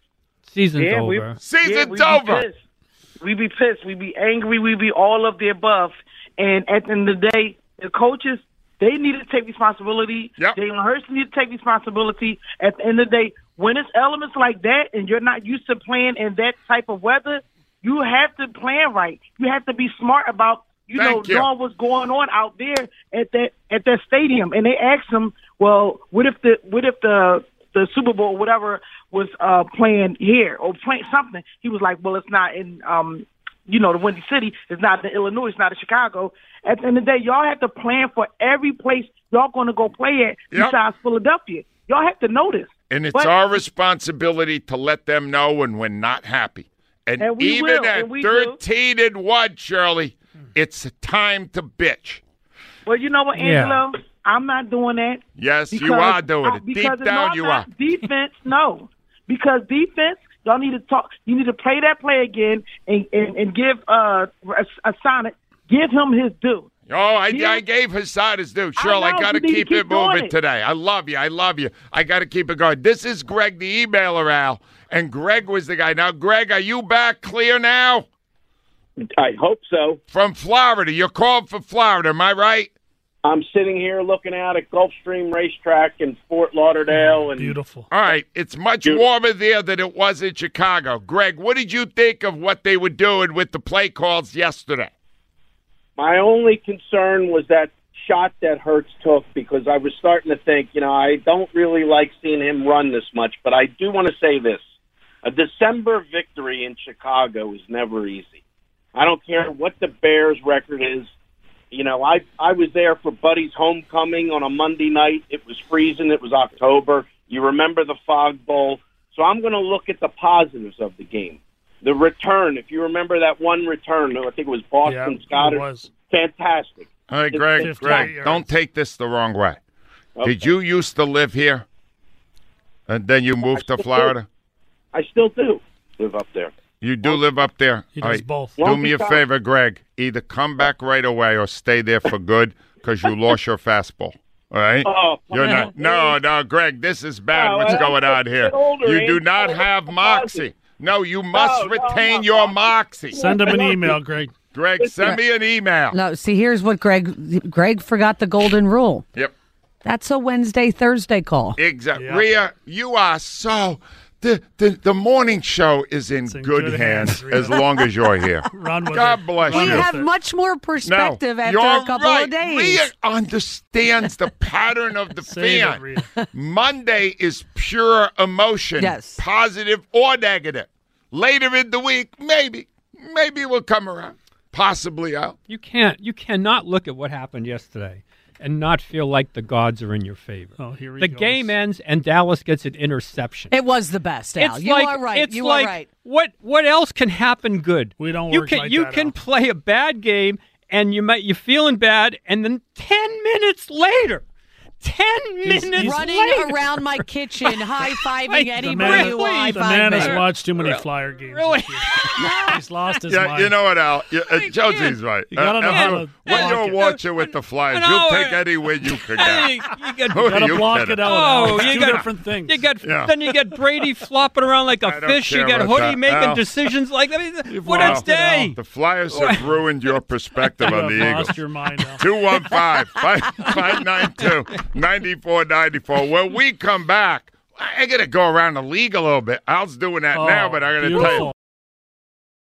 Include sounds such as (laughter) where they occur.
Season's Yeah, we- over. Season's Yeah, we be over. pissed. We be pissed. We be angry. We'd be all of the above. And at the end of the day, the coaches they need to take responsibility. Yep. Jalen Hurts need to take responsibility. At the end of the day, when it's elements like that, and you're not used to playing in that type of weather, you have to plan right. You have to be smart about you Thank know you. knowing what's going on out there at that at that stadium. And they asked him, well, what if the what if the the Super Bowl, whatever, was uh playing here or playing something? He was like, well, it's not in um you know the Windy City. It's not in Illinois. It's not in Chicago. At the end of the day, y'all have to plan for every place y'all going to go play at Yep. besides Philadelphia. Y'all have to know this. And it's But- our responsibility to let them know when we're not happy. And, And even will, at and we do. 13 and 1, Shirley, it's time to bitch. Well, you know what, Yeah. Angelo? I'm not doing that. Yes, you are doing I- it. because Deep down, you are. not. Defense, no. because defense. Y'all need to talk. You need to play that play again and and, and give uh a, a Sonic give him his due. Oh, I, Yeah. I gave Hassad his due. Cheryl, I, know, got to you need to keep, keep it moving it. today. I love you. I love you. I got to keep it going. This is Greg, the emailer, Al. And Greg was the guy. Now, Greg, are you back clear now? I hope so. From Florida. You're called for Florida, am I right? I'm sitting here looking out at Gulfstream Racetrack in Fort Lauderdale, and Beautiful. All right. It's much warmer there than it was in Chicago. Greg, what did you think of what they were doing with the play calls yesterday? My only concern was that shot that Hurts took because I was starting to think, you know, I don't really like seeing him run this much, but I do want to say this. A December victory in Chicago is never easy. I don't care what the Bears record is. You know, I I was there for Buddy's homecoming on a Monday night. It was freezing. It was October. You remember the Fog Bowl. So I'm going to look at the positives of the game. The return, if you remember that one return, I think it was Boston Yeah, Scott. it was. Fantastic. All right, Greg, it's Greg, fine. don't take this the wrong way. Okay. Did you used to live here? And then you moved to still do. Florida? I still do live up there. You do live up there. He does right. both. Do Won't me a far. favor, Greg. Either come back right away or stay there for good because you lost your fastball. All right. Oh, You're not. No, no, Greg. This is bad. No, What's I- going I'm on here? older, You do not Oh, have that's moxie. Positive. No, you must No, no, retain I'm your moxie. Send him an email, Greg. Greg, send me an email. No, see, here's what Greg Greg forgot the golden rule. Yep. That's a Wednesday Thursday call. Exactly. Yeah. Rhea, you are so. The, the the morning show is in, in good, good hands, hands, as long as you're here. (laughs) Run with God it. bless We you. have much more perspective no, after a couple right. of days. Rhea understands the pattern of the (laughs) Save it, fan. Monday is pure emotion, Yes. positive or negative. Later in the week, maybe, maybe we'll come around. Possibly out. You can't. You cannot look at what happened yesterday and not feel like the gods are in your favor. Oh, here he the goes. game ends and Dallas gets an interception. It was the best, Al. It's you like, are right. It's you like, are right. What what else can happen good? We don't You can like you that, can Al. play a bad game and you might you're feeling bad and then ten minutes later, ten He's- minutes he's- Running later, around my kitchen, (laughs) high fiving Like, anybody man, who Really? high the man has watched too many Flyer games. Really? (laughs) He's lost his Yeah, mind. you know what, Al? You, uh, Josie's right. You gotta know Uh, how uh, to when you're it. watching with the Flyers, An you'll hour. take any win you can (laughs) Hey, get. you get Who are gotta you block kidding? it out. Oh, Al. It's you two got- different things. You got Yeah. then you get Brady flopping around like a fish. You care got Hoodie that, making Al. decisions like I mean, what a lost it, Al. day. The Flyers have ruined your perspective on have the lost Eagles. your mind now. 215-592-9494. When we come back, I got to go around the league a little bit. Al's doing that Oh, now, but I got to tell you.